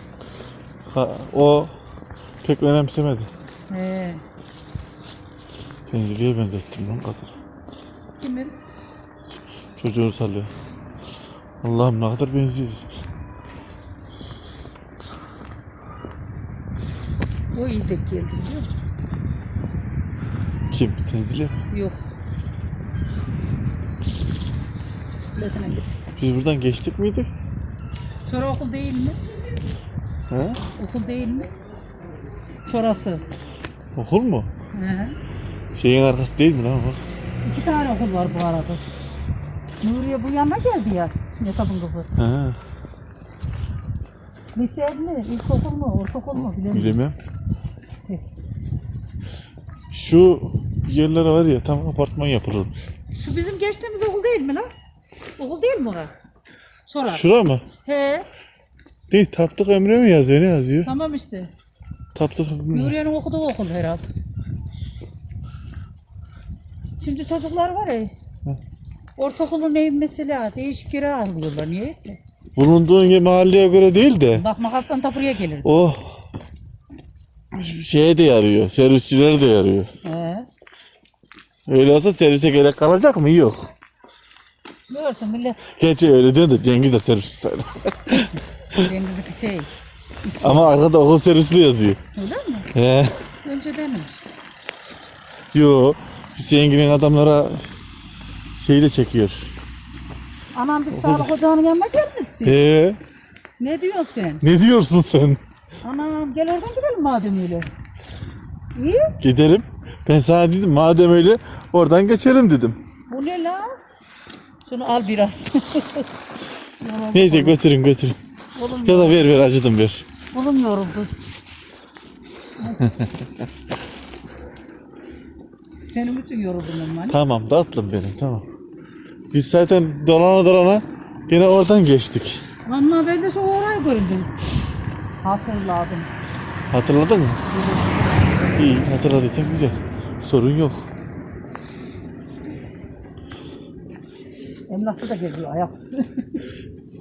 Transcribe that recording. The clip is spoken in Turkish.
Ha, o pek önemsemedi. He. Tenziliğe benzettim lan kadar. Kimin? Çocuğu sallıyor. Allah'ım ne kadar benziyoruz. O iyi denk geldi biliyor musun? Kim? Tenziliğe mi? Yok. Biz buradan geçtik miydik? Sonra okul değil mi? He? Okul değil mi? Şurası. Okul mu? He. Şeyin arkası değil mi lan bak. İki tane okul var bu arada. Nuriye bu yana geldi ya. Yasabın kızı. Ha, Lise mi? İlkokul mu? Ortaokul mu? Bilemiyorum. bilemem. Şu yerlere var ya tam apartman yapılırmış. Şu bizim geçtiğimiz okul değil mi lan? Okul değil mi orası? Sonra. Şura mı? He. Değil Taptık Emre mi yazıyor? Ne yazıyor? Tamam işte. Taptık Emre. Nuriye'nin okuduğu okul herhalde. Şimdi çocuklar var ya. Ortaokulun neyim mesela değişik yere alıyorlar niyeyse. Bulunduğun ye- mahalleye göre değil de Bak makastan da buraya gelir. o şeye de yarıyor. Servisçilere de yarıyor. He. Öyle olsa servise gerek kalacak mı? Yok. Görsün millet Gerçi öyle diyor da Cengiz de servis sayılır. dengedeki şey. iş- Ama arkada okul servisli yazıyor. Öyle mi? He. Öncedenmiş. Yo. Gibi adamlara şeyi de çekiyor. Anam bir sağlık ocağının yanına gelmişsin. He. Ne diyorsun sen? Ne diyorsun sen? Anam gel oradan gidelim madem öyle. İyi. Gidelim. Ben sana dedim madem öyle oradan geçelim dedim. Şunu al biraz. Neyse götürün götürün. Oğlum, Ya da ver ver acıdım ver. oğlum yoruldu. Senin için yoruldum hani. Tamam tatlım benim tamam. Biz zaten dolana dolana gene oradan geçtik. Ama ben de şu orayı gördüm. Hatırladım. Hatırladın mı? İyi hatırladıysan güzel. Sorun yok. Emlakçı da geziyor ayak.